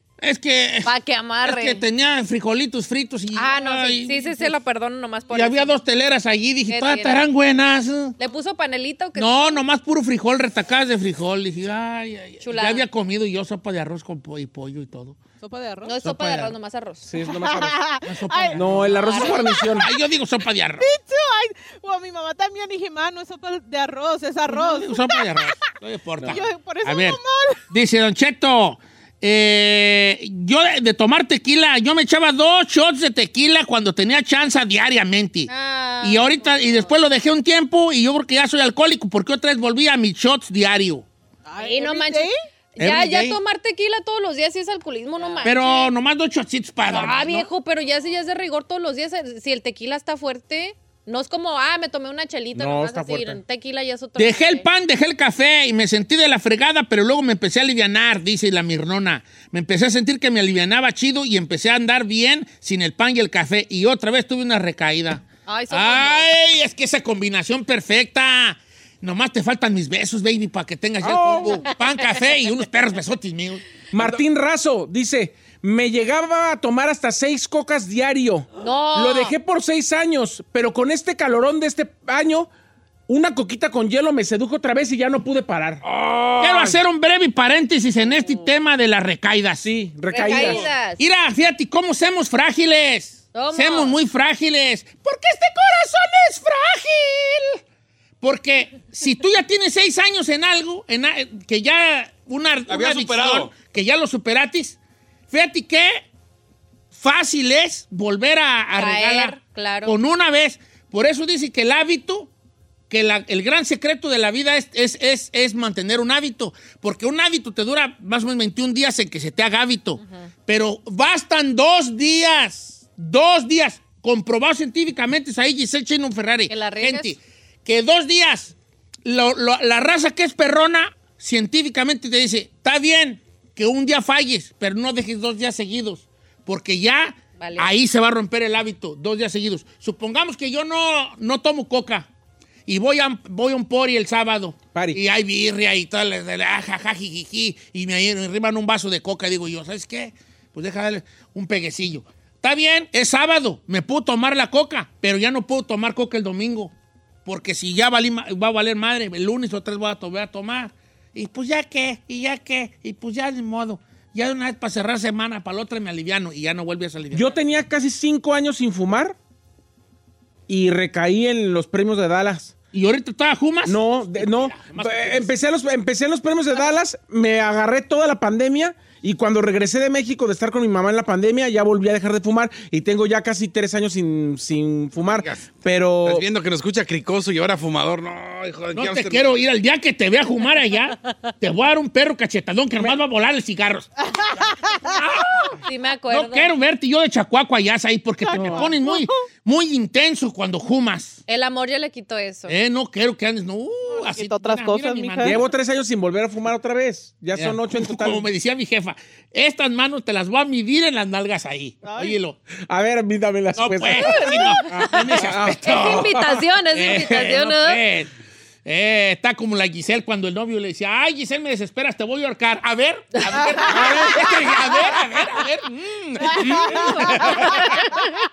Es que... Pa' que amarre. Es que tenía frijolitos fritos y. Ah, no, ay, sí, sí, sí, se la perdono nomás por Y había eso. dos teleras allí, dije, ¿Qué "Ah, tiene? estarán buenas. No, ¿Le puso panelito? o qué? nomás puro frijol, retacadas de frijol. Dije, ay, ay, ay. Chulada. Ya había comido yo sopa de arroz con po- y pollo y todo. ¿Sopa de arroz? No es sopa de arroz, nomás arroz. Sí, es nomás arroz. Una sopa de arroz. No, el arroz es guarnición. Ay, yo digo sopa de arroz. Ay, bueno, mi mamá también dije, ma, no es sopa de arroz, es No, arroz. digo sopa de arroz. No importa. Yo, por eso A ver, mamá. dice Don Cheto, eh, yo de, de tomar tequila, yo me echaba dos shots de tequila cuando tenía chance diariamente. Ah, y ahorita, y después lo dejé un tiempo y yo porque ya soy alcohólico, porque otra vez volví a mis shots diario. Ay, Y no every manches. day. Ya, Every ya day. tomar tequila todos los días sí es alcoholismo, no manches. Pero nomás dos shotsitos para dormir, Ah, ¿no? viejo, pero ya si ya es de rigor todos los días, si el tequila está fuerte, no es como, ah, me tomé una chelita, No, nomás está así, fuerte. tequila ya es ¿eh? otro. Dejé el nivel. pan, dejé el café y me sentí de la fregada, pero luego me empecé a alivianar, dice la Mirnona. Me empecé a sentir que me alivianaba chido y empecé a andar bien sin el pan y el café. Y otra vez tuve una recaída. Ay, somos Ay, es que esa combinación perfecta. Nomás te faltan mis besos, baby, para que tengas ya el Oh. combo. Pan, café y unos perros besotis míos. Martín Razo dice, me llegaba a tomar hasta seis cocas diario. No. Lo dejé por seis años, pero con este calorón de este año, una coquita con hielo me sedujo otra vez y ya no pude parar. Ah. Quiero hacer un breve paréntesis en este tema de las recaídas. Sí, recaídas. Recaídas. Mira, fíjate cómo somos frágiles. ¿Cómo? Somos muy frágiles. Porque este corazón es frágil. Porque si tú ya tienes seis años en algo, en a- que ya una, una Había superado. que ya lo superatis, fíjate qué fácil es volver a, a Caer, regalar claro. con una vez. Por eso dice que el hábito, que la- el gran secreto de la vida es, es, es- es mantener un hábito, porque un hábito te dura más o menos 21 días en que se te haga hábito, pero bastan dos días, dos días, comprobado científicamente, es ahí Giselle Chino Ferrari, Que la riegues. gente, que dos días, lo- lo- la raza que es perrona, científicamente te dice, está bien que un día falles, pero no dejes dos días seguidos, porque ya Vale. ahí se va a romper el hábito, dos días seguidos. Supongamos que yo no, no tomo coca y voy a, voy a un pori el sábado. Party. Y hay birria y tal, jajaja, ah, jijiji, y me arriban un vaso de coca, digo yo, ¿sabes qué? Pues deja darle un peguecillo. Está bien, es sábado, me puedo tomar la coca, pero ya no puedo tomar coca el domingo, porque si ya valí ma- va a valer madre, el lunes otra vez voy a, to- voy a tomar. Y pues ya qué, y ya qué, y pues ya ni modo. Ya de una vez para cerrar semana, para la otra me aliviano y ya no vuelves a aliviar. Yo tenía casi cinco años sin fumar y recaí en los premios de Dallas. ¿Y ahorita estaba Jumas? No, de- no. Más Eh, que- Empecé, a los, empecé en los premios de Dallas, me agarré toda la pandemia y cuando regresé de México de estar con mi mamá en la pandemia ya volví a dejar de fumar y tengo ya casi tres años sin, sin fumar. Digas, Pero... Estás Pues viendo que nos escucha cricoso y ahora fumador. No, hijo de No quiero te ser- quiero ir al día que te vea fumar allá. Te voy a dar un perro cachetadón que nomás va a volar el cigarros. Sí, me acuerdo. No quiero verte yo de Chacuaco allá, ahí porque te me pones muy, muy intenso cuando fumas. El amor ya le quitó eso. Eh, no quiero que andes, no, así. quito otras cosas, mi mija. mano. Llevo tres años sin volver a fumar otra vez. Ya Mira, son ocho en como- total. Como me decía mi jefa, estas manos te las voy a midir en las nalgas ahí. Ay. Óyelo. A ver, mídame las Ah, No, pues, cuestas. así no, en ese aspecto. Es invitación, es Eh, invitación, no, ¿no? pues. Eh, está como la Giselle cuando el novio le decía, ay, Giselle, me desesperas, te voy a ahorcar. A ver, a ver, a ver, a ver, a ver, a ver. mm, mm.